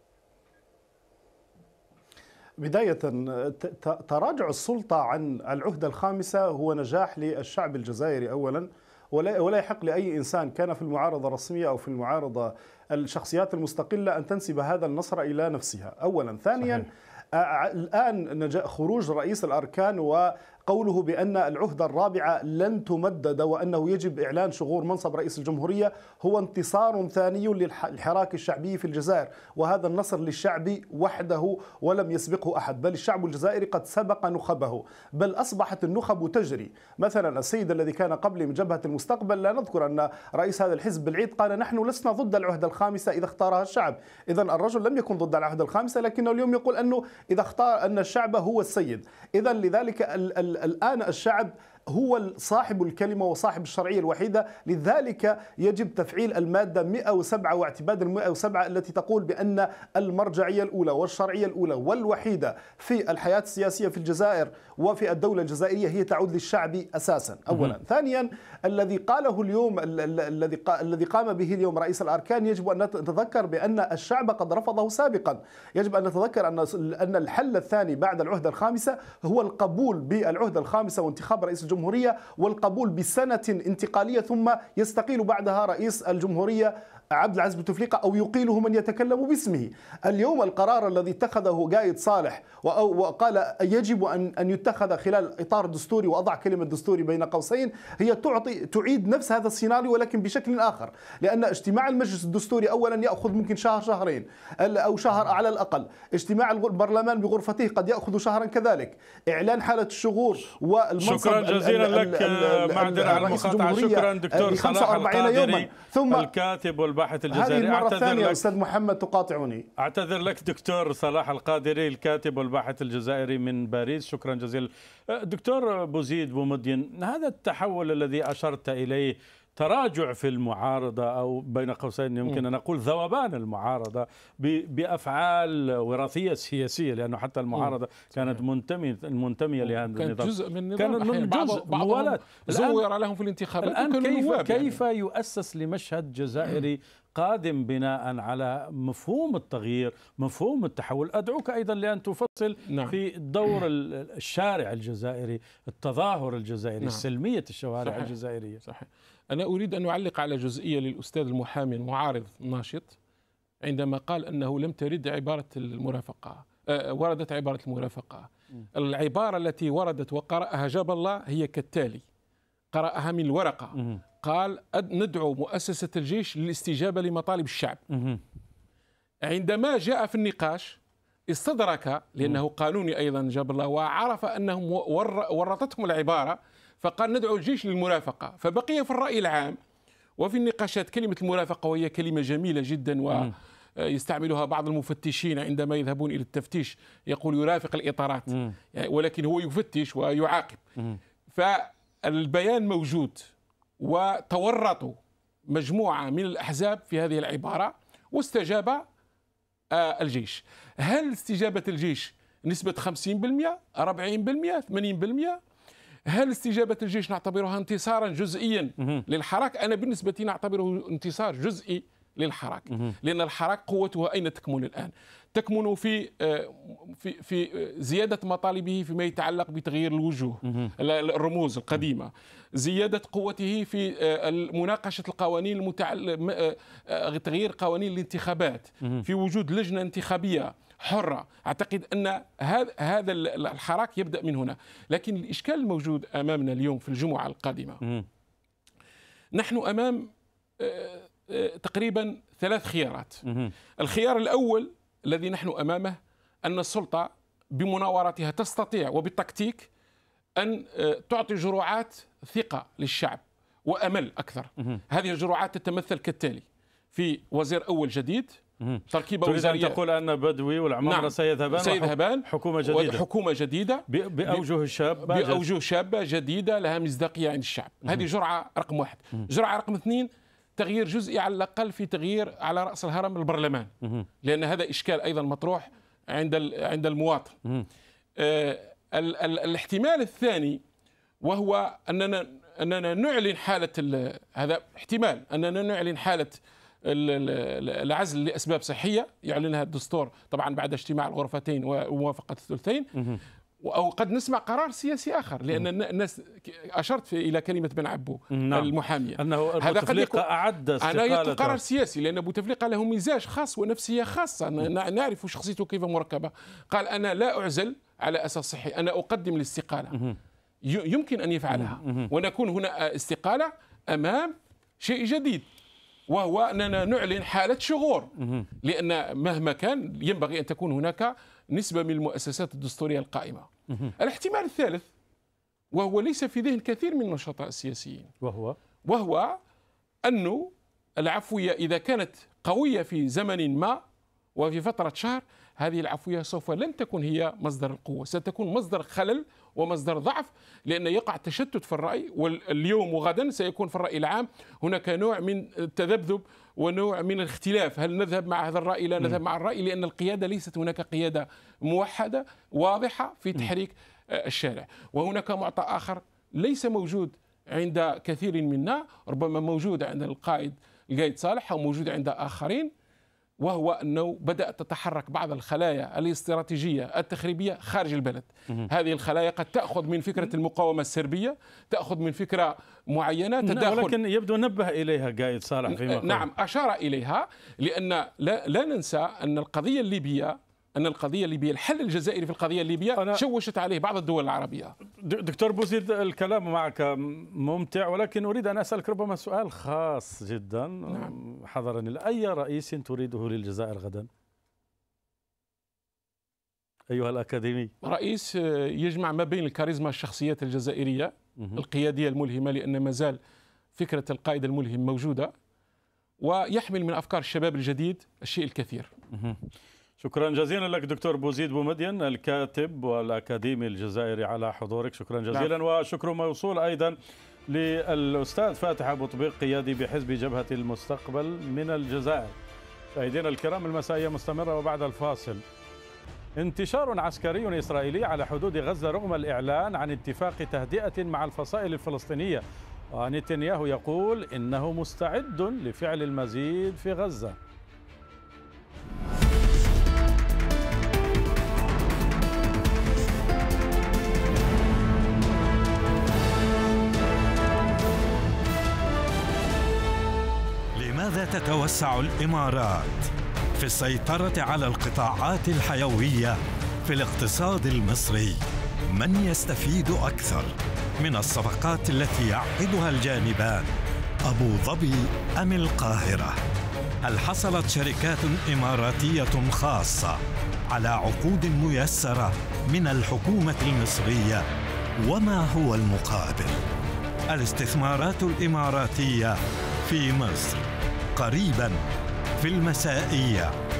بداية تراجع السلطة عن العهدة الخامسة هو نجاح للشعب الجزائري أولا ولا ولا يحق لأي إنسان كان في المعارضة الرسمية أو في المعارضة الشخصيات المستقلة أن تنسب هذا النصر إلى نفسها. أولا. ثانيا آه، الآن نجا- خروج رئيس الأركان وقوله بأن العهدة الرابعة لن تمدد وأنه يجب إعلان شغور منصب رئيس الجمهورية هو انتصار ثاني للحراك الشعبي في الجزائر وهذا النصر للشعب وحده ولم يسبقه أحد بل الشعب الجزائري قد سبق نخبه بل أصبحت النخب تجري. مثلا السيد الذي كان قبلي من جبهة المستقبل لا نذكر أن رئيس هذا الحزب بالعيد قال نحن لسنا ضد العهدة الخامسة إذا اختارها الشعب. إذا الرجل لم يكن ضد العهدة الخامسة لكنه اليوم يقول أنه إذا اختار أن الشعب هو السيد. إذا لذلك ال ال الآن الشعب هو صاحب الكلمة وصاحب الشرعية الوحيدة. لذلك يجب تفعيل المادة 107 واعتماد ال 107 التي تقول بأن المرجعية الأولى والشرعية الأولى والوحيدة في الحياة السياسية في الجزائر وفي الدولة الجزائرية هي تعود للشعب أساسا أولا. ثانيا الذي قاله اليوم ال- ال- الذي الذي قام به اليوم رئيس الأركان يجب أن نتذكر بأن الشعب قد رفضه سابقا. يجب أن نتذكر أن أن الحل الثاني بعد العهدة الخامسة هو القبول بالعهدة الخامسة وانتخاب رئيس الجمهورية والقبول بسنة انتقالية ثم يستقيل بعدها رئيس الجمهورية عبد العزيز بوتفليقة أو يقيله من يتكلم باسمه. اليوم القرار الذي اتخذه قايد صالح وقال يجب أن أن يتخذ خلال إطار دستوري وأضع كلمة دستوري بين قوسين هي تعطي تعيد نفس هذا السيناريو ولكن بشكل آخر. لأن اجتماع المجلس الدستوري أولا يأخذ ممكن شهر شهرين أو شهر على الأقل. اجتماع البرلمان بغرفته قد يأخذ شهرا كذلك. إعلان حالة الشغور والمنصب شكرا جزيلا لك معذرة على المقاطعة شكرا دكتور صلاح 45 يوما. القادري ثم الكاتب والباحث هذه الجزائري. المرة أعتذر الثانية لك. أستاذ محمد تقاطعني. أعتذر لك دكتور صلاح القادري الكاتب والباحث الجزائري من باريس. شكرا جزيلا. دكتور بوزيد بومدين هذا التحول الذي أشرت إليه تراجع في المعارضة أو بين قوسين يمكن أن نقول ذوبان المعارضة بأفعال وراثية سياسية لأنه حتى المعارضة كانت منتمية منتمية لهذا كانت النظام جزء من النظام كان أحياناً. بعض- جزء بعضهم زور لهم في الانتخابات الآن كيف يعني. كيف يؤسس لمشهد جزائري قادم بناء على مفهوم التغيير مفهوم التحول أدعوك أيضا لأن تفصل نعم. في دور ال- الشارع الجزائري التظاهر الجزائري نعم. سلمية الشوارع صحيح. الجزائرية صحيح أنا أريد أن أعلق على جزئية للأستاذ المحامي المعارض الناشط عندما قال أنه لم ترد عبارة المرافقة آه، وردت عبارة المرافقة. العبارة التي وردت وقرأها جاب الله هي كالتالي. قرأها من الورقة. قال ندعو مؤسسة الجيش للاستجابة لمطالب الشعب. عندما جاء في النقاش استدرك لأنه قانوني أيضا جاب الله وعرف أنهم ور- ورطتهم العبارة فقال ندعو الجيش للمرافقة. فبقي في الرأي العام وفي النقاشات كلمة المرافقة وهي كلمة جميلة جدا و يستعملها بعض المفتشين عندما يذهبون إلى التفتيش يقول يرافق الإطارات. يعني ولكن هو يفتش ويعاقب. فالبيان موجود وتورطوا مجموعة من الأحزاب في هذه العبارة واستجاب آه، الجيش. هل استجابة الجيش نسبة 50% 40% 80% هل استجابة الجيش نعتبرها انتصارا جزئيا للحراك؟ أنا بالنسبة لي نعتبره انتصار جزئي للحراك. لأن الحراك قوتها أين تكمن الآن؟ تكمن في آه، في في آه، زيادة مطالبه فيما يتعلق بتغيير الوجوه ال- الرموز القديمة. زيادة قوته في آه، مناقشة القوانين المتعلق تغيير قوانين الانتخابات في وجود لجنة انتخابية. حرة. أعتقد أن هذا هذا ال- الحراك يبدأ من هنا. لكن الإشكال الموجود أمامنا اليوم في الجمعة القادمة. نحن أمام آه، آه، تقريبا ثلاث خيارات. الخيار الأول الذي نحن أمامه أن السلطة بمناورتها تستطيع وبالتكتيك أن آه، تعطي جرعات ثقة للشعب وأمل أكثر. هذه الجرعات تتمثل كالتالي. في وزير أول جديد تركيبة تريد أن وزارية. تقول أن بدوي والعمارة نعم. سيذهبان. سيذهبان. حكومة جديدة. حكومة جديدة. ب- بأوجه شابة بأوجه شابة جديدة لها مصداقية عند الشعب. هذه جرعة رقم واحد. جرعة رقم اثنين تغيير جزئي على الأقل في تغيير على رأس الهرم البرلمان. لأن هذا إشكال أيضا مطروح عند عند المواطن. آه، ال- ال- الاحتمال الثاني وهو أننا أننا نعلن حالة ال- هذا احتمال أننا نعلن حالة العزل لأسباب صحية يعلنها الدستور طبعا بعد اجتماع الغرفتين وموافقة الثلثين. أو قد نسمع قرار سياسي آخر لأن الناس أشرت إلى كلمة بن عبو نعم. المحامية. أنه هذا قد يكون أعد أنا قرار سياسي لأن بوتفليقه له مزاج خاص ونفسية خاصة. نعرف شخصيته كيف مركبة. قال أنا لا أعزل على أساس صحي أنا أقدم الاستقالة. يمكن أن يفعلها. ونكون هنا استقالة أمام شيء جديد. وهو أننا نعلن حالة شغور. لأن مهما كان ينبغي أن تكون هناك نسبة من المؤسسات الدستورية القائمة. الاحتمال الثالث وهو ليس في ذهن كثير من النشطاء السياسيين. وهو؟ وهو أن العفوية إذا كانت قوية في زمن ما وفي فترة شهر هذه العفوية سوف لن تكون هي مصدر القوة ستكون مصدر خلل ومصدر ضعف لأن يقع تشتت في الرأي واليوم وغدا سيكون في الرأي العام هناك نوع من التذبذب ونوع من الاختلاف. هل نذهب مع هذا الرأي؟ لا نذهب مع الرأي لأن القيادة ليست هناك قيادة موحدة واضحة في تحريك الشارع. وهناك معطى آخر ليس موجود عند كثير منا ربما موجود عند القائد القائد صالح أو موجود عند آخرين. وهو أنه بدأت تتحرك بعض الخلايا الاستراتيجية التخريبية خارج البلد. هذه الخلايا قد تأخذ من فكرة المقاومة السربية تأخذ من فكرة معينة تداخل ولكن يبدو نبه إليها قائد صالح فيما نعم أشار إليها لأن لا, لا ننسى أن القضية الليبية أن القضية الليبية الحل الجزائري في القضية الليبية أنا شوشت عليه بعض الدول العربية. دكتور بوزيد الكلام معك ممتع ولكن أريد أن أسألك ربما سؤال خاص جدا. نعم. حضرني أي رئيس تريده للجزائر غدا؟ أيها الأكاديمي. رئيس يجمع ما بين الكاريزما الشخصيات الجزائرية القيادية الملهمة لأن ما زال فكرة القائد الملهم موجودة ويحمل من أفكار الشباب الجديد الشيء الكثير. شكرا جزيلا لك دكتور بوزيد بومدين الكاتب والأكاديمي الجزائري على حضورك. شكرا جزيلا نعم. وشكر موصول أيضا للأستاذ فاتح أبو طبيق قيادي بحزب جبهة المستقبل من الجزائر. مشاهدينا الكرام المسائية مستمرة وبعد الفاصل. انتشار عسكري إسرائيلي على حدود غزة رغم الإعلان عن اتفاق تهدئة مع الفصائل الفلسطينية. ونتنياهو يقول إنه مستعد لفعل المزيد في غزة. لماذا تتوسع الإمارات؟ في السيطرة على القطاعات الحيوية في الاقتصاد المصري من يستفيد أكثر؟ من الصفقات التي يعقدها الجانبان أبو ظبي أم القاهرة؟ هل حصلت شركات إماراتية خاصة على عقود ميسرة من الحكومة المصرية؟ وما هو المقابل؟ الاستثمارات الإماراتية في مصر. قريبا في المسائية